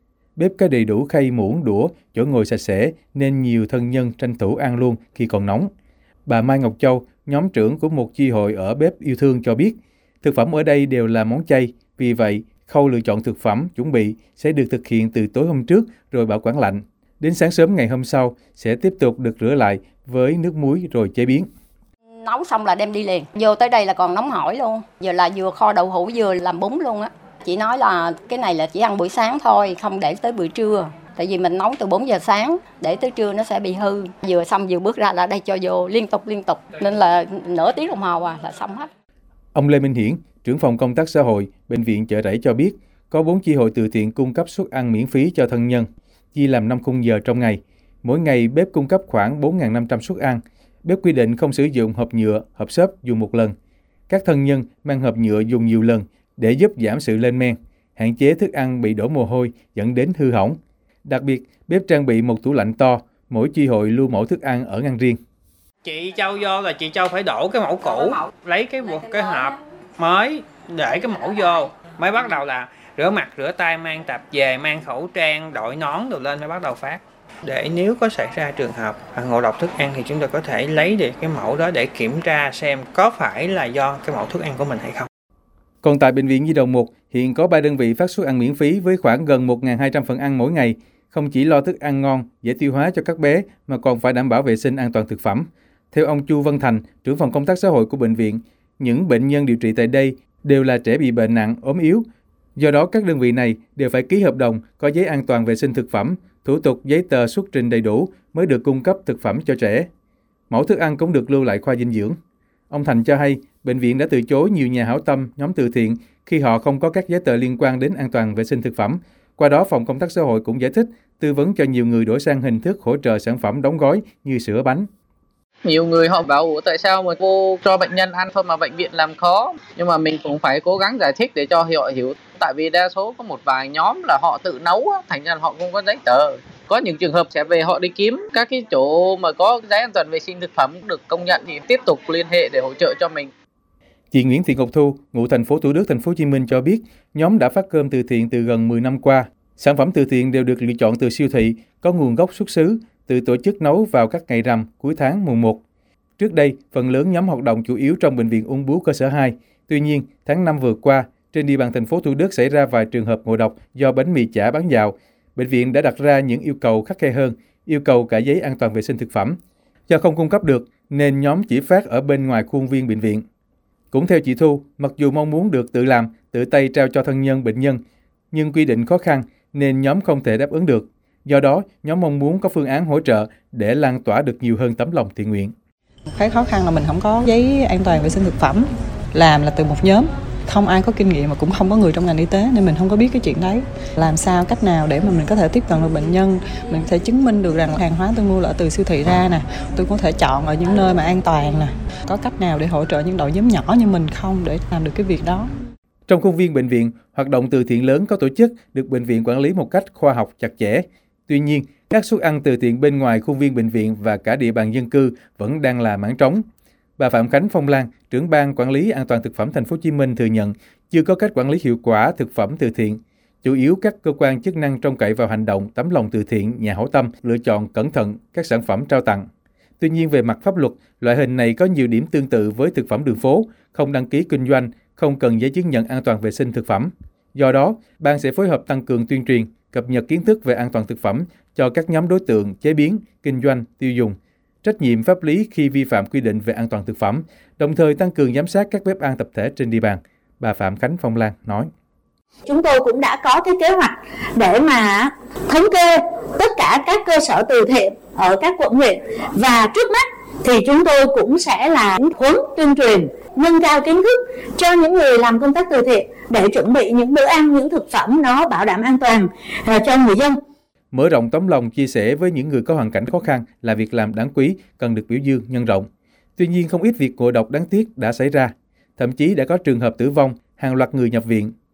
Bếp có đầy đủ khay muỗng, đũa, chỗ ngồi sạch sẽ nên nhiều thân nhân tranh thủ ăn luôn khi còn nóng. Bà Mai Ngọc Châu, nhóm trưởng của một chi hội ở bếp yêu thương cho biết, thực phẩm ở đây đều là món chay, vì vậy khâu lựa chọn thực phẩm chuẩn bị sẽ được thực hiện từ tối hôm trước rồi bảo quản lạnh. Đến sáng sớm ngày hôm sau sẽ tiếp tục được rửa lại với nước muối rồi chế biến. Nấu xong là đem đi liền. Vô tới đây là còn nóng hổi luôn. Giờ là vừa kho đậu hũ vừa làm bún luôn á. Chị nói là cái này là chỉ ăn buổi sáng thôi, không để tới buổi trưa. Tại vì mình nấu từ 4 giờ sáng, để tới trưa nó sẽ bị hư. Vừa xong vừa bước ra là đây cho vô liên tục liên tục. Nên là nửa tiếng đồng hồ à là xong hết. Ông Lê Minh Hiển, trưởng phòng công tác xã hội, Bệnh viện Chợ Rẫy cho biết, có 4 chi hội từ thiện cung cấp suất ăn miễn phí cho thân nhân, chia làm 5 khung giờ trong ngày. Mỗi ngày bếp cung cấp khoảng 4.500 suất ăn. Bếp quy định không sử dụng hộp nhựa, hộp xốp dùng một lần. Các thân nhân mang hộp nhựa dùng nhiều lần để giúp giảm sự lên men, hạn chế thức ăn bị đổ mồ hôi dẫn đến hư hỏng. Đặc biệt, bếp trang bị một tủ lạnh to, mỗi chi hội lưu mẫu thức ăn ở ngăn riêng. Chị Châu vô là chị Châu phải đổ cái mẫu cũ, lấy cái một cái hộp mới để cái mẫu vô mới bắt đầu là rửa mặt rửa tay mang tập về mang khẩu trang đội nón đồ lên mới bắt đầu phát để nếu có xảy ra trường hợp ngộ độc thức ăn thì chúng ta có thể lấy được cái mẫu đó để kiểm tra xem có phải là do cái mẫu thức ăn của mình hay không. Còn tại Bệnh viện Nhi đồng 1, hiện có 3 đơn vị phát suất ăn miễn phí với khoảng gần 1.200 phần ăn mỗi ngày. Không chỉ lo thức ăn ngon, dễ tiêu hóa cho các bé, mà còn phải đảm bảo vệ sinh an toàn thực phẩm. Theo ông Chu Văn Thành, trưởng phòng công tác xã hội của bệnh viện, những bệnh nhân điều trị tại đây đều là trẻ bị bệnh nặng, ốm yếu. Do đó, các đơn vị này đều phải ký hợp đồng có giấy an toàn vệ sinh thực phẩm, thủ tục giấy tờ xuất trình đầy đủ mới được cung cấp thực phẩm cho trẻ. Mẫu thức ăn cũng được lưu lại khoa dinh dưỡng. Ông Thành cho hay, bệnh viện đã từ chối nhiều nhà hảo tâm, nhóm từ thiện khi họ không có các giấy tờ liên quan đến an toàn vệ sinh thực phẩm. Qua đó, phòng công tác xã hội cũng giải thích, tư vấn cho nhiều người đổi sang hình thức hỗ trợ sản phẩm đóng gói như sữa bánh. Nhiều người họ bảo Ủa tại sao mà cô cho bệnh nhân ăn thôi mà bệnh viện làm khó Nhưng mà mình cũng phải cố gắng giải thích để cho họ hiểu Tại vì đa số có một vài nhóm là họ tự nấu Thành ra họ không có giấy tờ có những trường hợp sẽ về họ đi kiếm các cái chỗ mà có giấy an toàn vệ sinh thực phẩm được công nhận thì tiếp tục liên hệ để hỗ trợ cho mình. Chị Nguyễn Thị Ngọc Thu, ngụ thành phố Thủ Đức, thành phố Hồ Chí Minh cho biết, nhóm đã phát cơm từ thiện từ gần 10 năm qua. Sản phẩm từ thiện đều được lựa chọn từ siêu thị, có nguồn gốc xuất xứ, tự tổ chức nấu vào các ngày rằm cuối tháng mùng 1. Trước đây, phần lớn nhóm hoạt động chủ yếu trong bệnh viện ung bướu cơ sở 2. Tuy nhiên, tháng 5 vừa qua, trên địa bàn thành phố Thủ Đức xảy ra vài trường hợp ngộ độc do bánh mì chả bán dạo. Bệnh viện đã đặt ra những yêu cầu khắc khe hơn, yêu cầu cả giấy an toàn vệ sinh thực phẩm. Do không cung cấp được, nên nhóm chỉ phát ở bên ngoài khuôn viên bệnh viện. Cũng theo chị Thu, mặc dù mong muốn được tự làm, tự tay trao cho thân nhân bệnh nhân, nhưng quy định khó khăn nên nhóm không thể đáp ứng được. Do đó, nhóm mong muốn có phương án hỗ trợ để lan tỏa được nhiều hơn tấm lòng thiện nguyện. Cái khó khăn là mình không có giấy an toàn vệ sinh thực phẩm, làm là từ một nhóm, không ai có kinh nghiệm mà cũng không có người trong ngành y tế nên mình không có biết cái chuyện đấy. Làm sao cách nào để mà mình có thể tiếp cận được bệnh nhân? Mình có thể chứng minh được rằng hàng hóa tôi mua là từ siêu thị ra nè. Tôi có thể chọn ở những nơi mà an toàn nè. Có cách nào để hỗ trợ những đội nhóm nhỏ như mình không để làm được cái việc đó? Trong khuôn viên bệnh viện, hoạt động từ thiện lớn có tổ chức được bệnh viện quản lý một cách khoa học chặt chẽ. Tuy nhiên, các suất ăn từ thiện bên ngoài khuôn viên bệnh viện và cả địa bàn dân cư vẫn đang là mảng trống. Bà Phạm Khánh Phong Lan, trưởng ban quản lý an toàn thực phẩm thành phố Hồ Chí Minh thừa nhận chưa có cách quản lý hiệu quả thực phẩm từ thiện. Chủ yếu các cơ quan chức năng trông cậy vào hành động tấm lòng từ thiện, nhà hảo tâm lựa chọn cẩn thận các sản phẩm trao tặng. Tuy nhiên về mặt pháp luật, loại hình này có nhiều điểm tương tự với thực phẩm đường phố, không đăng ký kinh doanh, không cần giấy chứng nhận an toàn vệ sinh thực phẩm. Do đó, ban sẽ phối hợp tăng cường tuyên truyền, cập nhật kiến thức về an toàn thực phẩm cho các nhóm đối tượng chế biến, kinh doanh, tiêu dùng, trách nhiệm pháp lý khi vi phạm quy định về an toàn thực phẩm, đồng thời tăng cường giám sát các bếp ăn tập thể trên địa bàn. Bà Phạm Khánh Phong Lan nói. Chúng tôi cũng đã có cái kế hoạch để mà thống kê tất cả các cơ sở từ thiện ở các quận huyện và trước mắt thì chúng tôi cũng sẽ là huấn tuyên truyền nâng cao kiến thức cho những người làm công tác từ thiện để chuẩn bị những bữa ăn những thực phẩm nó bảo đảm an toàn à, cho người dân Mở rộng tấm lòng chia sẻ với những người có hoàn cảnh khó khăn là việc làm đáng quý, cần được biểu dương, nhân rộng. Tuy nhiên không ít việc ngộ độc đáng tiếc đã xảy ra. Thậm chí đã có trường hợp tử vong, hàng loạt người nhập viện.